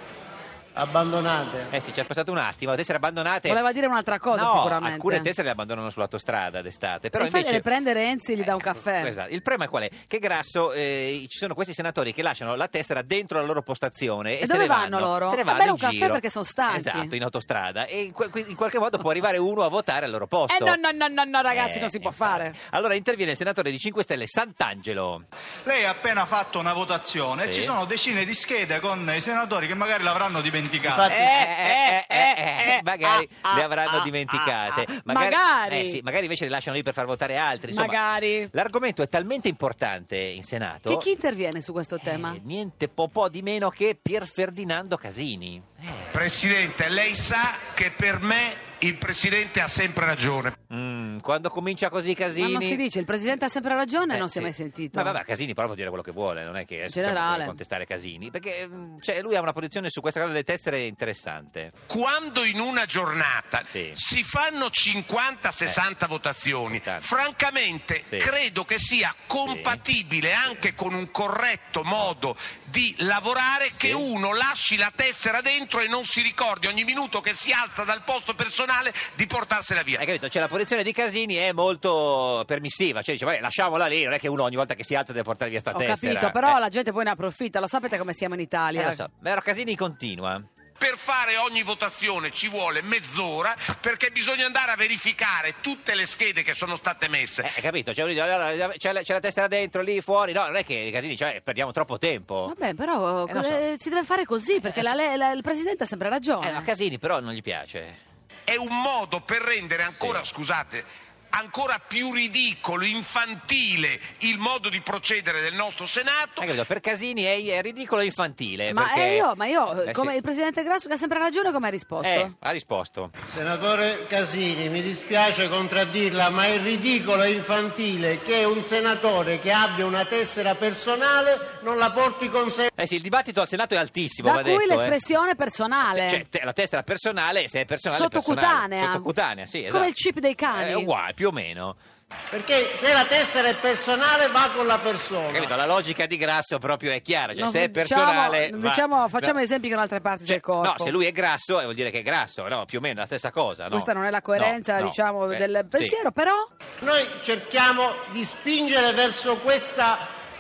abbandonate. Eh sì, ci è passato un attimo, le tessere abbandonate. Voleva dire un'altra cosa No, sicuramente. Alcune tessere le abbandonano sull'autostrada d'estate. Però E poi invece... le prende Renzi gli dà un Eh, caffè. esatto. Il problema qual è? Che Grasso, eh, ci sono questi senatori che lasciano la tessera dentro la loro postazione. E, E se dove ne vanno loro? Se ne A vanno bere in un caffè giro. perché sono stanchi. Esatto, in autostrada. E in, que- in qualche modo può arrivare uno a votare al loro posto. Eh no, no, no, no, no, ragazzi, Eh, non si può infatti. fare. Allora interviene il senatore di 5 Stelle Sant'Angelo. Lei ha appena fatto una votazione, e Sì. ci sono decine di schede con i senatori che magari l'avranno dimenticata. Infatti, Eh, eh, eh, eh, eh, magari ah, le ah, avranno ah, dimenticate. ah, ah. Magari. eh sì, magari invece le lasciano lì per far votare altri. Insomma, Magari. L'argomento è talmente importante in Senato. Chi, chi interviene su questo tema? Eh, niente po', po' di meno che Pier Ferdinando Casini. Presidente, lei sa che per me il Presidente ha sempre ragione. Mm, quando comincia così Ma Casini. non si dice, il presidente ha sempre ragione, Eh, non si sì. è mai sentito. Ma vabbè, Casini però può dire quello che vuole, non è che adesso generale. possiamo contestare Casini, perché mm, cioè, lui ha una posizione su questa cosa delle tessere interessante. Quando in una giornata Sì. Eh. si fanno 50-60 votazioni, Tanto. francamente Sì. credo che sia compatibile anche con un corretto modo di lavorare che uno lasci la tessera dentro e non si ricordi ogni minuto che si alza dal posto personale di portarsela via. Hai capito? Cioè la posizione di Casini è molto permissiva, cioè dice vabbè lasciamola lì, non è che uno ogni volta che si alza deve portare via sta Ho tessera. capito, però Eh, la gente poi ne approfitta, lo sapete come siamo in Italia. eh, lo so. Però Casini continua. Per fare ogni votazione ci vuole mezz'ora perché bisogna andare a verificare tutte le schede che sono state messe. Eh, hai capito? Cioè, lui dice, allora, c'è, la, c'è la tessera dentro, lì, fuori. No, non è che Casini, cioè, perdiamo troppo tempo. Vabbè, però Eh, lo so. eh, si deve fare così perché la- le- la- il presidente ha sempre ragione. Eh, no, a Casini però non gli piace. È un modo per rendere ancora, Sì. scusate, ancora più ridicolo, infantile il modo di procedere del nostro Senato. Hai capito? Per Casini è, è ridicolo e infantile. ma, perché- eh, io, ma io, Eh, come sì. il presidente Grasso che ha sempre ragione, come ha risposto? Eh, ha risposto. senatore Casini, mi dispiace contraddirla, ma è ridicolo e infantile che un senatore che abbia una tessera personale non la porti con sé. Eh sì, il dibattito al Senato è altissimo, da va cui detto, eh. l'espressione personale. Cioè, te- la testa personale, se è personale, è Sottocutanea. personale. Sottocutanea, sì, Come esatto. il chip dei cani. Eh, È uguale, più o meno. Perché se la tessera è personale va con la persona. Capito? La logica di Grasso proprio è chiara, cioè Non se è diciamo- personale... non va- diciamo- facciamo no. esempi con altre parti Cioè, del corpo. No, se lui è grasso eh, vuol dire che è grasso, no, più o meno la stessa cosa. no? Questa non è la No, coerenza, no, diciamo, eh, del sì. pensiero, però... Noi cerchiamo di spingere verso questa